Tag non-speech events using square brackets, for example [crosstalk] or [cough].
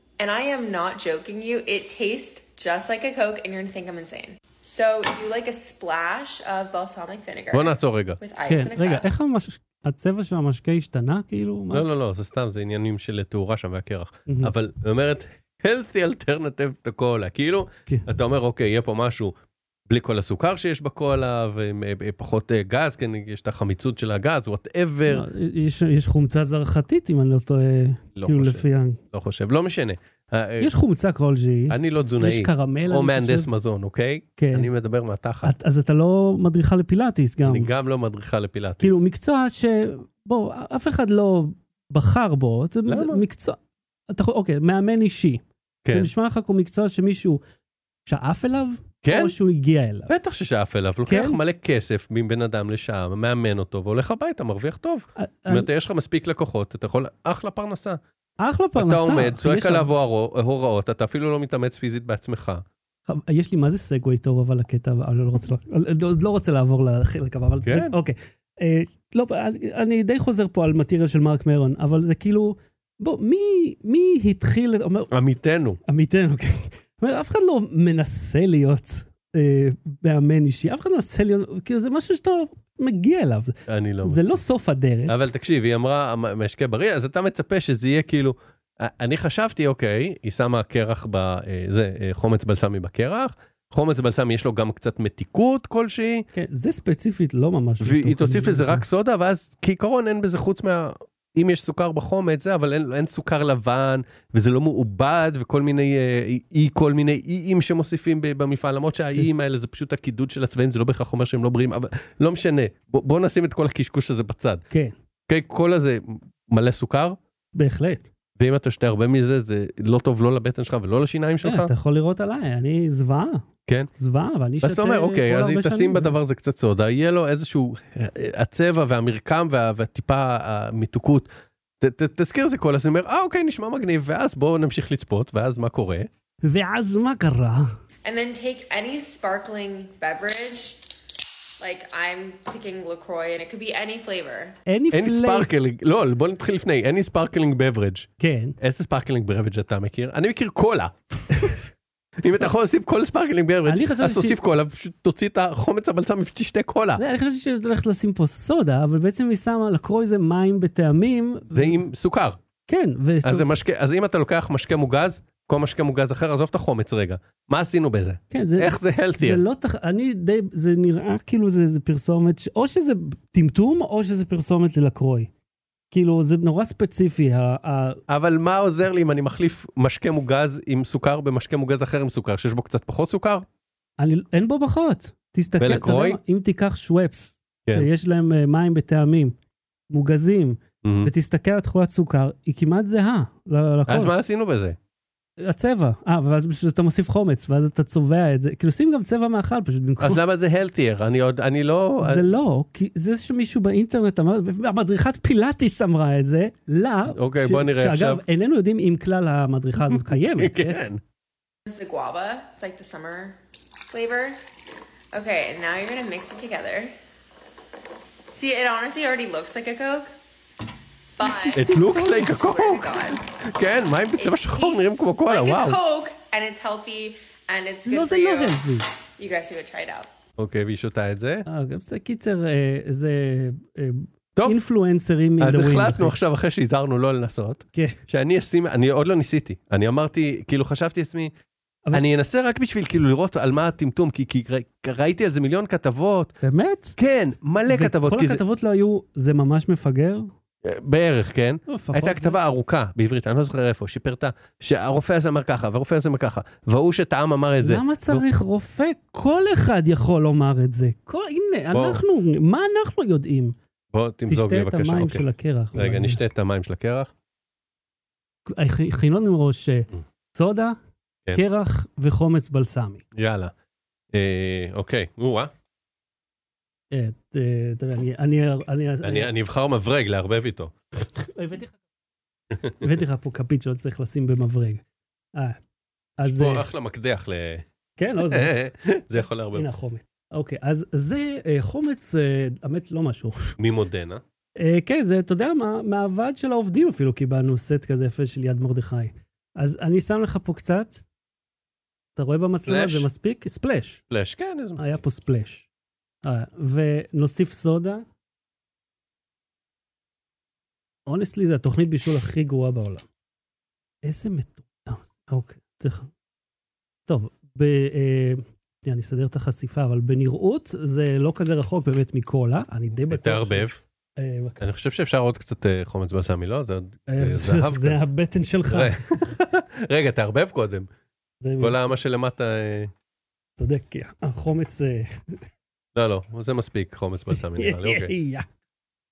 And I am not joking you, it tastes just like a Coke, and you're gonna think I'm insane. So, do like a splash of balsamic vinegar בוא נעצור רגע with ice כן, in a רגע, cup. איך המש... הצבע של המשקה השתנה, כאילו? מה? לא לא לא זה סתם זה עניינים של תאורה שם והקרח אבל היא אומרת healthy alternative to cola כאילו כן. אתה אומר אוקיי יהיה פה משהו בלי כל הסוכר שיש בקולה ופחות אה, גז כן יש את החמיצות של הגז לא. וואטאבר יש, יש חומצה זרחתית, אם אני לא טועה, לא כאילו חושב. לפי... ה- לא חושב לא משנה. אה, אה, יש חומצה כלשהי. אני לא יש תזונאי קרמל, או אני מהנדס חושב. מזון אוקיי כן. אני מדבר מהתחת את- אז אתה לא מדריכה לפילאטיס גם. אני גם לא מדריכה לפילאטיס. כאילו, מקצוע ש... בוא, אף אחד לא בחר בו. זה למה? זה מקצוע... אתה יכול- אוקיי, מאמן אישי. כן. זה נשמע לך כמו מקצוע שמישהו שאף אליו, כן? או שהוא הגיע אליו. בטח ששאף אליו לוקח כן? מלא כסף מבן אדם לשעה מאמן אותו והולך הביתה מרוויח טוב. אה, זאת אומרת יש לך מספיק לקוחות אתה יכול אחלה פרנסה. אחלה פרנסה. אתה עומד, אחי, צועק יש עליו הורו- הוראות, אתה אפילו לא מתאמץ פיזית בעצמך. לך- יש לי מה זה סגווי טוב, אבל הקטע, אבל אני לא רוצה, לא- עוד לא רוצה לעבור לחלק הבא, אבל כן. אוקיי. אה, לא, אני- אני די חוזר פה על מטריאל של מרק מרון, אבל זה כאילו, בוא, מי- מי התחיל, את- אומר, עמיתנו. עמיתנו, כן. זאת אומרת, אף אחד לא מנסה להיות אה, מאמן אישי, אף אחד לא מנסה להיות, כאילו זה משהו שאתה מגיע אליו. אני לא... זה לא סוף הדרך. אבל תקשיב, היא אמרה "המ- משקה בריא, אז אתה מצפה שזה יהיה כאילו... א- אני חשבתי, אוקיי, היא שמה קרח ב... אה, זה, אה, חומץ בלסמי בקרח, חומץ בלסמי יש לו גם קצת מתיקות כלשהי, כן, זה ספציפית לא ממש... והיא בטוח. תוסיף לזה רק סודה, ואז כעיקרון אין בזה חוץ מה... אם יש סוכר בחומץ, זה, אבל אין, אין סוכר לבן, וזה לא מעובד, וכל מיני אה, אי, כל מיני איים שמוסיפים ב- במפעל, כן. למרות שהאיים האלה זה פשוט הקידוד של הצבעים, זה לא בהכרח אומר שהם לא בריאים, אבל לא משנה. בוא, בוא נשים את כל הקשקוש הזה בצד. כן, אוקיי, כל הזה מלא סוכר, בהחלט. ואם אתה שותה הרבה מזה, זה לא טוב לא לבטן שלך ולא לשיניים שלך. אה, אתה יכול לראות עליי, אני זוועה. כן. זוועה, אבל אני שותה ואז אתה אומר, אוקיי, כל אז היא הרבה תשים שנים." בדבר הזה קצת סודה, יהיה לו איזשהו, אה, הצבע והמרקם וה- והטיפה אה, המתוקות. ת- ת- תזכיר את זה כל הזמן, אומר, אה, אוקיי, נשמע מגניב, ואז בואו נמשיך לצפות, ואז מה קורה? ואז מה קרה? And then take any sparkling beverage. Like I'm picking LaCroix and it could be any flavor. any אין flavor. ספארקלינג, לא, בוא נתחיל לפני, אין ספארקלינג בברג'. כן. איזה ספארקלינג בברג' אתה מכיר? אני מכיר [laughs] קולה. אם אתה יכול להוסיף כל ספארקלינג אני בברג', חשבתי אז ש- תוסיף קולה, ופשוט תוציא את החומץ הבלצמי ותשתה קולה. זה, אני חשבתי שהיא הולכת לשים פה סודה, אבל בעצם היא שמה לקרוא איזה מים בטעמים. זה עם סוכר. כן, ו... אז זה משקה, אז אם אתה לוקח משקה מוגז, כל משקה מוגז אחר, עזוב את החומץ רגע. מה עשינו בזה? כן, זה... איך זה זה הלטייר? לא תח... אני די... זה נראה כאילו זה, זה פרסומת, ש... או שזה טמטום, או שזה פרסומת ללקרוי. כאילו, זה נורא ספציפי, ה... ה... אבל מה עוזר לי אם אני מחליף משקה מוגז עם סוכר במשקה מוגז אחר עם סוכר, שיש בו קצת פחות סוכר? אני... אין בו פחות. תסתכל, אתה יודע ולקרוי? מה? אם תיקח שוואפס, כן. Mm. שיש להם אה, מים בטעמים, מוגזים, ותסתכל על תכולת סוכר, היא כמעט זהה ל- לכל. אז מה עשינו [laughs] בזה? הצבע. אה, ואז בשביל זה אתה מוסיף חומץ, ואז אתה צובע את זה. כאילו, שים גם צבע מאכל פשוט במקום... אז למה זה הלטייר? אני עוד, אני לא... זה לא, כי זה שמישהו באינטרנט אמר, המדריכת פילאטיס אמרה את זה, לה, אוקיי, בוא נראה שאגב, עכשיו. איננו יודעים אם כלל המדריכה [laughs] הזאת קיימת. כן. It's the guava. It's like the summer flavor. Okay, and now you're gonna mix it together. See, it honestly already looks like a Coke, but It looks like a Swear to coke. God. כן, מים בצבע שחור נראים כמו קולה, like a וואו. Coke, and it's healthy, and it's good לא, for זה לא you. רמזי. You guys should try it out. אוקיי, והיא שותה את זה. אה, גם זה קיצר, אה, זה אה, טוב, אינפלואנסרים אז מדברים. החלטנו עכשיו, אחרי שהזהרנו לא לנסות, כן. שאני אשים, אני עוד לא ניסיתי. אני אמרתי, כאילו חשבתי לעצמי, אבל- אני אנסה רק בשביל כאילו לראות על מה הטמטום, כי כי ר- ראיתי על זה מיליון כתבות. באמת? כן, מלא כתבות. וכל כי זה- הכתבות לא היו, זה ממש מפגר? בערך, כן. לא, לפחות הייתה זה- כתבה ארוכה בעברית, אני לא זוכר איפה, שפירטה, שהרופא הזה אמר ככה, והרופא הזה אמר ככה, וההוא שטעם אמר את זה. למה צריך רופא? כל אחד יכול לומר את זה. כל, הנה, בוא. אנחנו, מה אנחנו יודעים? בוא תמזוג תשתה לי את בבקשה. המים אוקיי. של הקרח. אה, רגע, אולי. נשתה את המים של הקרח. הכ- הכינו מראש אה, סודה, Mm. כן. קרח וחומץ בלסמי. יאללה. אה, אוקיי, או-אה. אה, אה, תראה, אני- אני... אני- אה, אני- אני אבחר מברג לערבב איתו. הבאתי לך- הבאתי לך פה כפית שעוד צריך לשים במברג. אה, אז... אה, פה אה, אחלה מקדח ל... כן, לא, זה... [laughs] זה יכול לערבב. הנה החומץ. אוקיי, אז זה אה, חומץ, אה, האמת, לא משהו. [laughs] ממודנה. אה, כן, זה, אתה יודע מה, מהוועד של העובדים אפילו קיבלנו סט כזה יפה של יד מרדכי. אז אני שם לך פה קצת, אתה רואה במצלמה, סלאש? זה מספיק? ספלאש. פלאש, כן, איזה מספיק. היה פה ספלאש. אה, ונוסיף סודה. אונסטלי, זו התוכנית בישול הכי גרועה בעולם. איזה מטומטם. אוקיי, צריך... טוב, ב... אה, שנייה, אני אסדר את החשיפה, אבל בנראות זה לא כזה רחוק באמת מקולה, אני די בטוח. תערבב. אה, בבקשה. אני חושב שאפשר עוד קצת אה, חומץ בסמי, לא? [laughs] זה עוד אה, אה, זה- זהב. זה כזה. אה, הבטן שלך. רגע, תערבב קודם. כן. זה כל מה שלמטה... אה, צודק, כי החומץ... אה, לא, לא, זה מספיק [laughs] חומץ בלסמי נראה לי, אוקיי.